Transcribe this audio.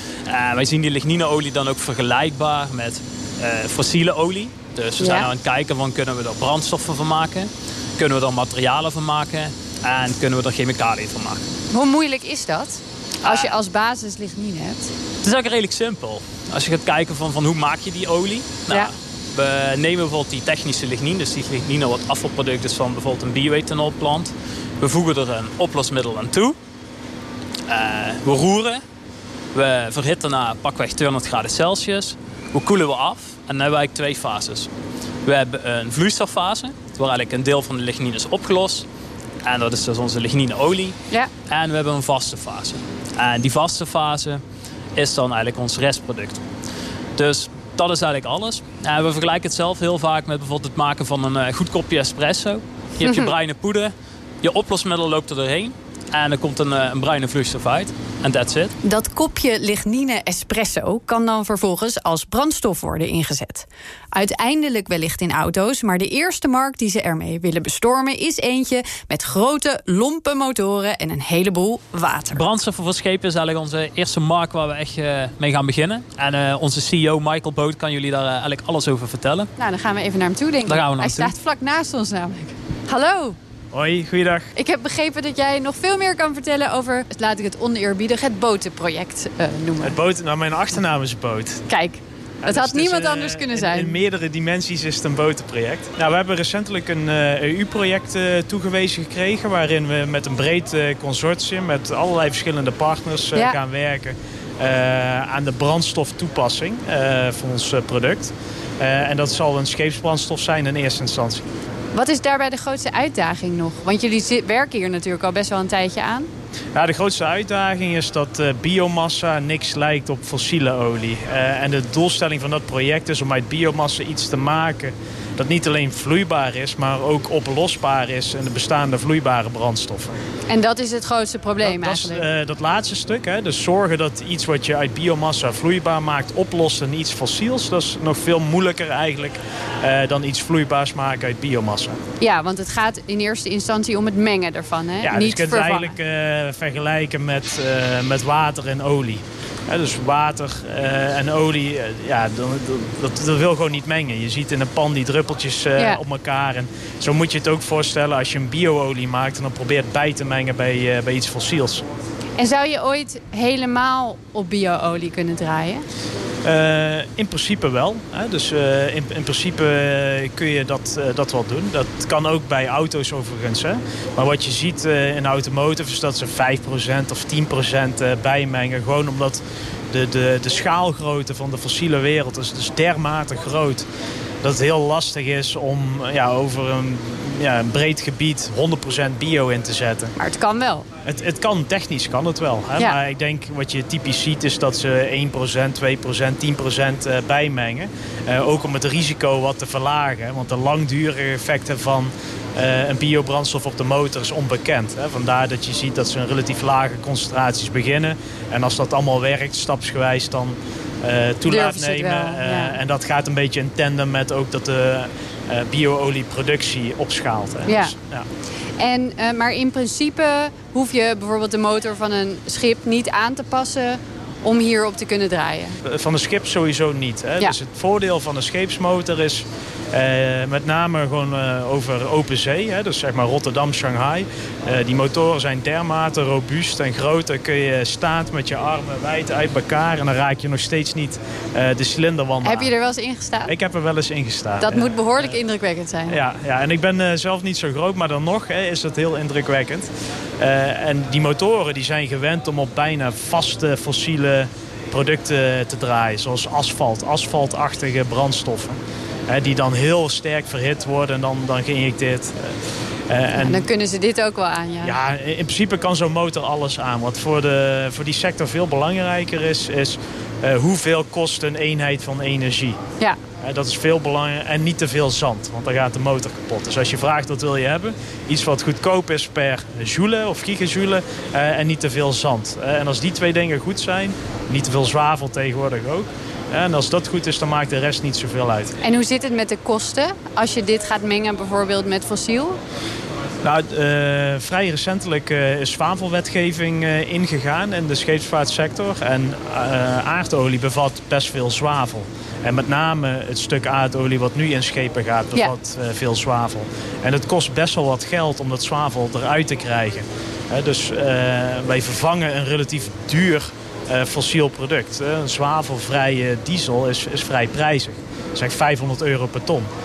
Uh, wij zien die lignineolie dan ook vergelijkbaar met fossiele olie. Dus we zijn ja. aan het kijken van kunnen we er brandstoffen van maken kunnen we er materialen van maken en kunnen we er chemicaliën van maken. Hoe moeilijk is dat? Als je als basis lignine hebt? Het is eigenlijk redelijk simpel. Als je gaat kijken van, van hoe maak je die olie. Nou, ja. We nemen bijvoorbeeld die technische lignine. Dus die lignine wat afvalproduct is van bijvoorbeeld een bioethanolplant. We voegen er een oplosmiddel aan toe. Uh, we roeren. We verhitten naar pakweg 200 graden Celsius. We koelen we af. En dan hebben we eigenlijk twee fases. We hebben een vloeistoffase waar eigenlijk een deel van de lignine is opgelost. En dat is dus onze lignineolie. Ja. En we hebben een vaste fase. En die vaste fase is dan eigenlijk ons restproduct. Dus dat is eigenlijk alles. En we vergelijken het zelf heel vaak met bijvoorbeeld het maken van een eh, goed kopje espresso. Je hebt je bruine poeder, je oplosmiddel loopt er doorheen. En er komt een, eh, een bruine vloeistof uit. En that's it. Dat kopje lignine espresso kan dan vervolgens als brandstof worden ingezet. Uiteindelijk wellicht in auto's, maar de eerste markt die ze ermee willen bestormen is eentje met grote, lompe motoren en een heleboel water. Brandstoffen voor schepen is eigenlijk onze eerste markt waar we echt uh, mee gaan beginnen. En uh, onze CEO Michael Boot kan jullie daar eigenlijk alles over vertellen. Nou, dan gaan we even naar hem toe, denk ik. Daar gaan we naar Hij staat vlak naast ons namelijk. Hallo. Hoi, goeiedag. Ik heb begrepen dat jij nog veel meer kan vertellen over, laat ik het oneerbiedig, het botenproject uh, noemen. Het boten, nou mijn achternaam is Boot. Kijk, het had niemand anders kunnen zijn. In, in, meerdere dimensies is het een botenproject. Nou, we hebben recentelijk een uh, EU-project uh, toegewezen gekregen... waarin we met een breed uh, consortium met allerlei verschillende partners ja. gaan werken... aan de brandstoftoepassing van ons product. en dat zal een scheepsbrandstof zijn in eerste instantie. Wat is daarbij de grootste uitdaging nog? Want jullie werken hier natuurlijk al best wel een tijdje aan. Ja, de grootste uitdaging is dat uh, biomassa niks lijkt op fossiele olie. Uh, en de doelstelling van dat project is om uit biomassa iets te maken dat niet alleen vloeibaar is, maar ook oplosbaar is in de bestaande vloeibare brandstoffen. En dat is het grootste probleem dat, eigenlijk? Dat, is, uh, dat laatste stuk, hè, dus zorgen dat iets wat je uit biomassa vloeibaar maakt oplost in iets fossiels. Dat is nog veel moeilijker eigenlijk dan iets vloeibaars maken uit biomassa. Ja, want het gaat in eerste instantie om het mengen ervan, hè? Ja, niet dus je kunt het eigenlijk uh, vergelijken met, met water en olie. Ja, dus water uh, en olie, uh, ja, dat, dat, dat, wil gewoon niet mengen. Je ziet in een pan die druppeltjes uh, ja. op elkaar. En zo moet je het ook voorstellen als je een bio-olie maakt... en dan probeert bij te mengen bij, bij iets fossiels. En zou je ooit helemaal op bio-olie kunnen draaien? Uh, in principe wel. Hè. Dus uh, in, in, principe kun je dat, dat wel doen. Dat kan ook bij auto's overigens. Hè. Maar wat je ziet in automotive is dat ze 5% of 10% bijmengen. Gewoon omdat de, de, de schaalgrootte van de fossiele wereld is dus dermate groot dat het heel lastig is om ja, over een, ja, een breed gebied 100% bio in te zetten. Maar het kan wel. Het, het kan, technisch kan het wel. Hè? Ja. Maar ik denk wat je typisch ziet is dat ze 1%, 2%, 10% bijmengen. Uh, ook om het risico wat te verlagen. Want de langdurige effecten van uh, een biobrandstof op de motor is onbekend. Hè? Vandaar dat je ziet dat ze een relatief lage concentraties beginnen. En als dat allemaal werkt, stapsgewijs, dan uh, toelaat nemen. Wel, ja. En dat gaat een beetje in tandem met ook dat de uh, bio-olieproductie opschaalt. Hè? Ja. Dus, ja. En, maar in principe hoef je bijvoorbeeld de motor van een schip niet aan te passen om hierop te kunnen draaien? Van een schip sowieso niet. Hè? Ja. Dus het voordeel van een scheepsmotor is uh, met name gewoon uh, over open zee. Hè? Dus zeg maar Rotterdam, Shanghai. Uh, die motoren zijn dermate robuust en groot. Dan kun je staand met je armen wijd uit elkaar. En dan raak je nog steeds niet de cilinderwand Heb je er wel eens in gestaan? Ik heb er wel eens in gestaan. Dat ja. moet behoorlijk indrukwekkend zijn. Ja, ja, en ik ben zelf niet zo groot. Maar dan nog hè, is het heel indrukwekkend. en die motoren die zijn gewend om op bijna vaste fossiele producten te draaien. Zoals asfalt, asfaltachtige brandstoffen. Hè, die dan heel sterk verhit worden en dan, dan geïnjecteerd. Uh, en, en dan kunnen ze dit ook wel aan, ja? Ja, in principe kan zo'n motor alles aan. Wat voor, de, voor die sector veel belangrijker is, is uh, hoeveel kost een eenheid van energie. Ja. Dat is veel belangrijk. En niet te veel zand, want dan gaat de motor kapot. Dus als je vraagt wat wil je hebben, iets wat goedkoop is per joule of gigajoule en niet te veel zand. en als die twee dingen goed zijn, niet te veel zwavel tegenwoordig ook. En als dat goed is, dan maakt de rest niet zoveel uit. En hoe zit het met de kosten als je dit gaat mengen bijvoorbeeld met fossiel? Nou, uh, vrij recentelijk uh, is zwavelwetgeving uh, ingegaan in de scheepvaartsector. En aardolie bevat best veel zwavel. En met name het stuk aardolie wat nu in schepen gaat, bevat ja. veel zwavel. En het kost best wel wat geld om dat zwavel eruit te krijgen. dus wij vervangen een relatief duur fossiel product. Een zwavelvrije diesel is, is vrij prijzig. Dat is echt 500 euro per ton.